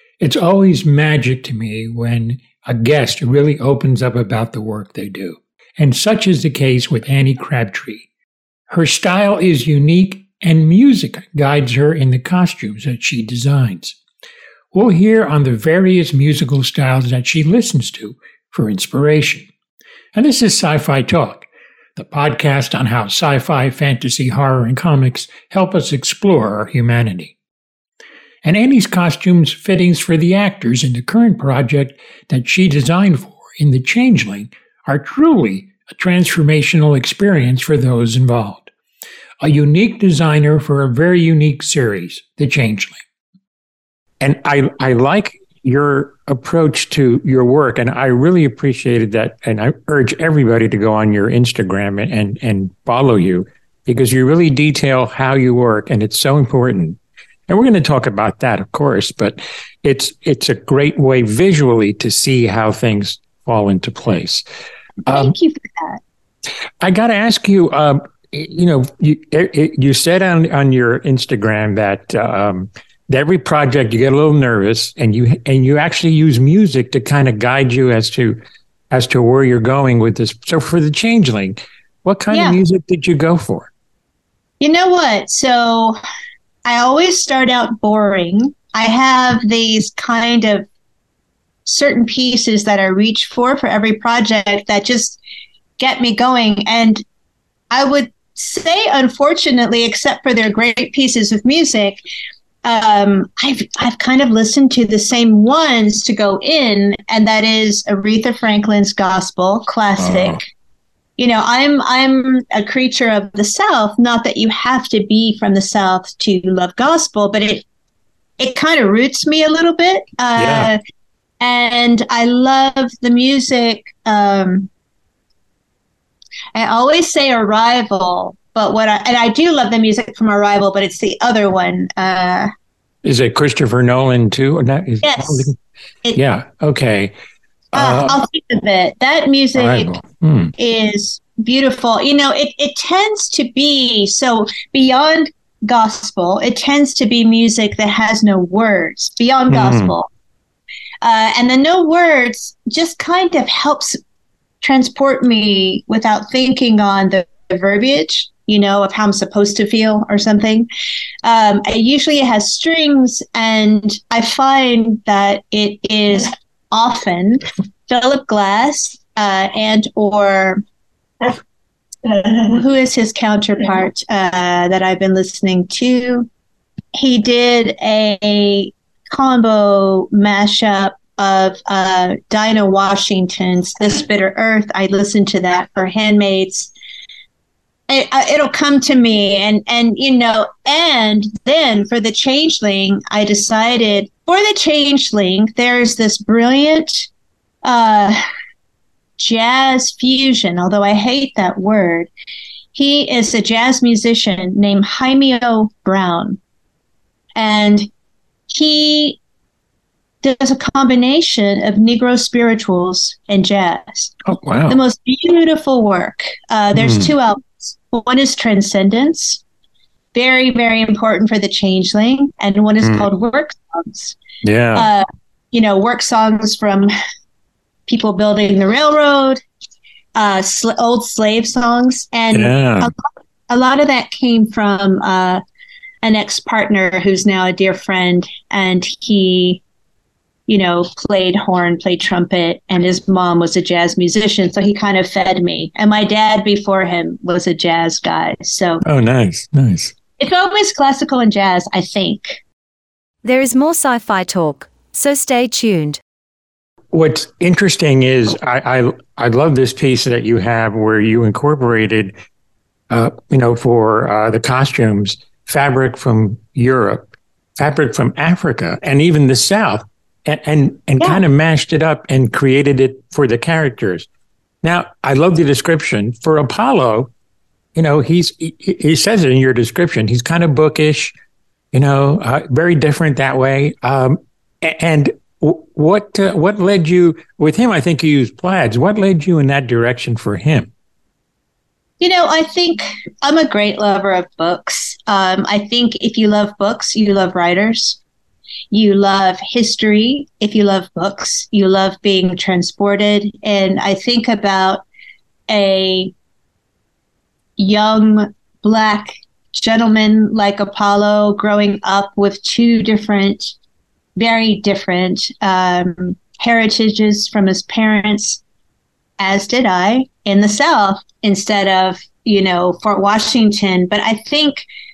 it's always magic to me when a guest really opens up about the work they do. And such is the case with Ane Crabtree. Her style is unique and music guides her in the costumes that she designs. We'll hear on the various musical styles that she listens to for inspiration. And this is Sci Fi Talk, the podcast on how sci fi, fantasy, horror, and comics help us explore our humanity. And Ane's costumes fittings for the actors in the current project that she designed for in The Changeling are truly a transformational experience for those involved. A unique designer for a very unique series, The Changeling. And I, I like your approach to your work, and I really appreciated that. And I urge everybody to go on your Instagram and, and, and follow you because you really detail how you work, and it's so important. And we're going to talk about that, of course, but it's it's a great way visually to see how things fall into place. Thank um, you for that. I got to ask you. Um, you know, you you said on on your Instagram that um, every project you get a little nervous and you and you actually use music to kind of guide you as to as to where you're going with this. So for the changeling what kind yeah. of music did you go for? You know what? So i always start out boring. I have these kind of certain pieces that i reach for for every project that just get me going. And i would say unfortunately except for their great pieces of music um, I've I've kind of listened to the same ones to go in, and that is Aretha Franklin's gospel classic. Uh-huh. You know, I'm I'm a creature of the South. Not that you have to be from the South to love gospel, but it it kind of roots me a little bit. Uh, yeah. And I love the music. Um, I always say Arrival but what I and I do love the music from Arrival, but it's the other one. Uh, is it Christopher Nolan too? Is yes. It, yeah. Okay. Uh, uh, I'll think of it. That music hmm. is beautiful. You know, it, it tends to be so beyond gospel, it tends to be music that has no words beyond mm. gospel. Uh, and the no words just kind of helps transport me without thinking on the verbiage you know, of how I'm supposed to feel or something. Um, usually it has strings, and I find that it is often Philip Glass uh, and or who is his counterpart uh, that I've been listening to. He did a combo mashup of uh, Dinah Washington's This Bitter Earth. I listened to that for Handmaids it, will come to me and and you know and then for the changeling i decided for the changeling there's this brilliant uh jazz fusion although i hate that word he is a jazz musician named Jaime Brown and he does a combination of Negro spirituals and jazz. Oh, wow. The most beautiful work. Uh, there's mm. two albums. One is Transcendence, very, very important for the changeling, and one is mm. called Work Songs. Yeah. Uh, you know, work songs from people building the railroad, uh, sl- old slave songs. And yeah. a, a, lot of that came from uh, an ex partner who's now a dear friend. And he you know, played horn, played trumpet, and his mom was a jazz musician. So he kind of fed me. And my dad before him was a jazz guy. So Oh nice, nice. It's always classical and jazz, I think. There is more sci-fi talk, so stay tuned. What's interesting is I I, I love this piece that you have where you incorporated uh, you know, for uh, the costumes, fabric from Europe, fabric from Africa, and even the South and and, and yeah. kind of mashed it up and created it for the characters. Now, I love the description for Apollo. You know, he's he, he says it in your description. He's kind of bookish, you know, uh, very different that way. Um, and what uh, what led you with him? I think you used plaids. What led you in that direction for him? You know, I think I'm a great lover of books, Um, I think if you love books, you love writers. You love history. If you love books, you love being transported. And I think about a young black gentleman like Apollo growing up with two different, very different um, heritages from his parents, as did I in the South instead of, you know, Fort Washington. But I think